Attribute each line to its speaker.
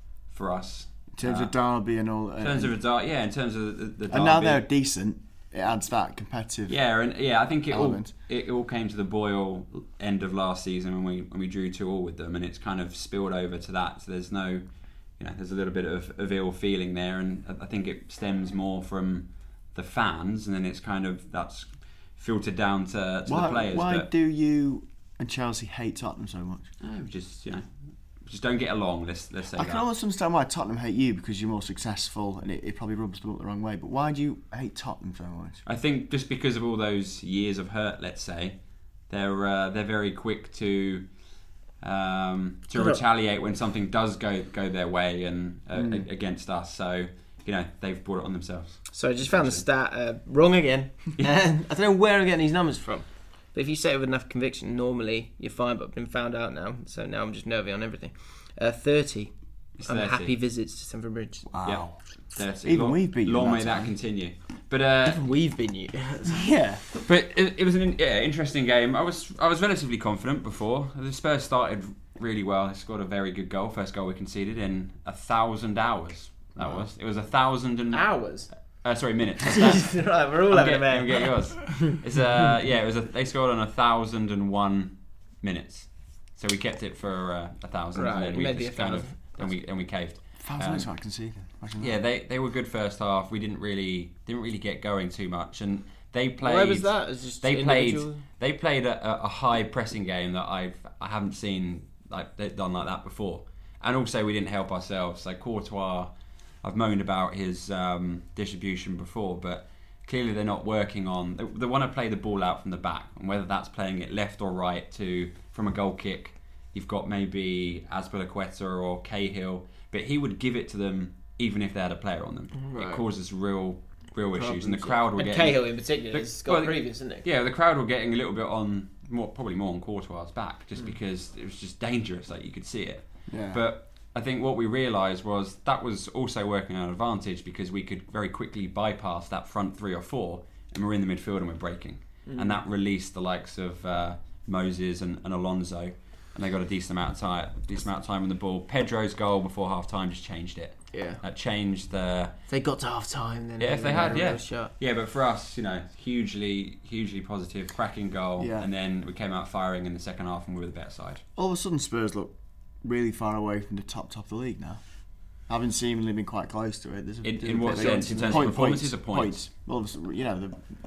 Speaker 1: for us.
Speaker 2: In terms of Derby and all. uh,
Speaker 1: In terms of a dark, yeah, in terms of the, the derby.
Speaker 2: and now they're decent. It adds that competitive.
Speaker 1: Yeah, and yeah, I think it all,
Speaker 2: Element.
Speaker 1: it all came to the boil end of last season when we when we drew two all with them, and it's kind of spilled over to that. So there's no, you know, there's a little bit of, of ill feeling there, and I- I think it stems more from the fans, and then it's kind of that's filtered down to, to
Speaker 2: Why,
Speaker 1: the players.
Speaker 2: why
Speaker 1: but
Speaker 2: do you and Chelsea hate Tottenham so much?
Speaker 1: no, just you know, just don't get along. Let's let's say
Speaker 2: I
Speaker 1: that.
Speaker 2: can almost understand why Tottenham hate you because you're more successful and it, it probably rubs them up the wrong way. But why do you hate Tottenham so much?
Speaker 1: I think just because of all those years of hurt, let's say, they're uh, they're very quick to um, to retaliate when something does go go their way and uh,
Speaker 2: Hmm.
Speaker 1: a- against us. So you know they've brought it on themselves.
Speaker 3: So I just found the stat uh, wrong again. I don't know where I'm getting these numbers from. But if you say it with enough conviction, normally you're fine, but I've been found out now, so now I'm just nervy on everything. Uh, 30
Speaker 1: It's 30.
Speaker 3: unhappy visits to Stamford Bridge.
Speaker 1: Yeah.
Speaker 2: Wow.
Speaker 1: 30.
Speaker 2: Even
Speaker 1: long,
Speaker 2: we've beaten
Speaker 1: Long
Speaker 2: them
Speaker 1: may
Speaker 2: that
Speaker 1: that
Speaker 2: time.
Speaker 1: continue. But uh,
Speaker 3: We've been you.
Speaker 2: Yeah.
Speaker 1: But it, it was an in- yeah, interesting game. I was I was relatively confident before. The Spurs started really well. They scored a very good goal. First goal we conceded in a thousand hours. That was. It was a thousand and
Speaker 3: Hours.
Speaker 1: Uh, sorry, minutes.
Speaker 3: right, we're all
Speaker 1: I'm
Speaker 3: having
Speaker 1: get,
Speaker 3: a man.
Speaker 1: I'm get yours. It's uh, yeah. It was a, they scored on a thousand and one minutes. So we kept it for uh, a thousand,
Speaker 3: Right,
Speaker 1: and then we
Speaker 3: maybe
Speaker 1: just
Speaker 3: a
Speaker 1: kind of
Speaker 3: thousand.
Speaker 1: and we and we caved.
Speaker 2: Thousand minutes I can see them. Imagine that.
Speaker 1: Yeah, they, they were good first half. We didn't really didn't really get going too much, and they played.
Speaker 3: Why was that? It was just
Speaker 1: they
Speaker 3: individual-
Speaker 1: played they played a, a- a high pressing game that I've I haven't seen like they've done like that before, and also we didn't help ourselves. Like Courtois, I've moaned about his um, distribution before, but clearly they're not working on they, they want to play the ball out from the back, and whether that's playing it left or right to from a goal kick. You've got maybe Azpilicueta or Cahill, but he would give it to them even if they had a player on them. It causes real, real issues, and the crowd were
Speaker 3: And
Speaker 1: getting
Speaker 3: Cahill in particular has got
Speaker 1: well,
Speaker 3: previous, isn't he?
Speaker 1: yeah, the crowd were getting a little bit on more, probably more on Courtois' back,
Speaker 3: Hmm.
Speaker 1: just because it was just dangerous. Like you could see it.
Speaker 2: Yeah.
Speaker 1: But I think what we realised was that was also working our advantage because we could very quickly bypass that front three or four, and we're in the midfield and we're breaking,
Speaker 3: Hmm.
Speaker 1: and that released the likes of uh, Moses and, and Alonso. And they got a decent amount of time, decent amount of time on the ball. Pedro's goal before half time just changed it.
Speaker 3: Yeah.
Speaker 1: that changed the
Speaker 3: If they got to half time, then
Speaker 1: yeah, if they
Speaker 3: would've
Speaker 1: had,
Speaker 3: a real
Speaker 1: yeah,
Speaker 3: shot.
Speaker 1: yeah. But for us, you know, hugely, hugely positive, cracking goal,
Speaker 2: Yeah.
Speaker 1: and then we came out firing in the second half, and we were the better side.
Speaker 2: All of a sudden, Spurs look really far away from the top top of the league now. Having seemingly been quite close to it. There's a,
Speaker 1: In-
Speaker 2: there's
Speaker 1: in
Speaker 2: a
Speaker 1: what
Speaker 2: bit
Speaker 1: sense? In terms of performances or points?
Speaker 2: All of a sudden, you know,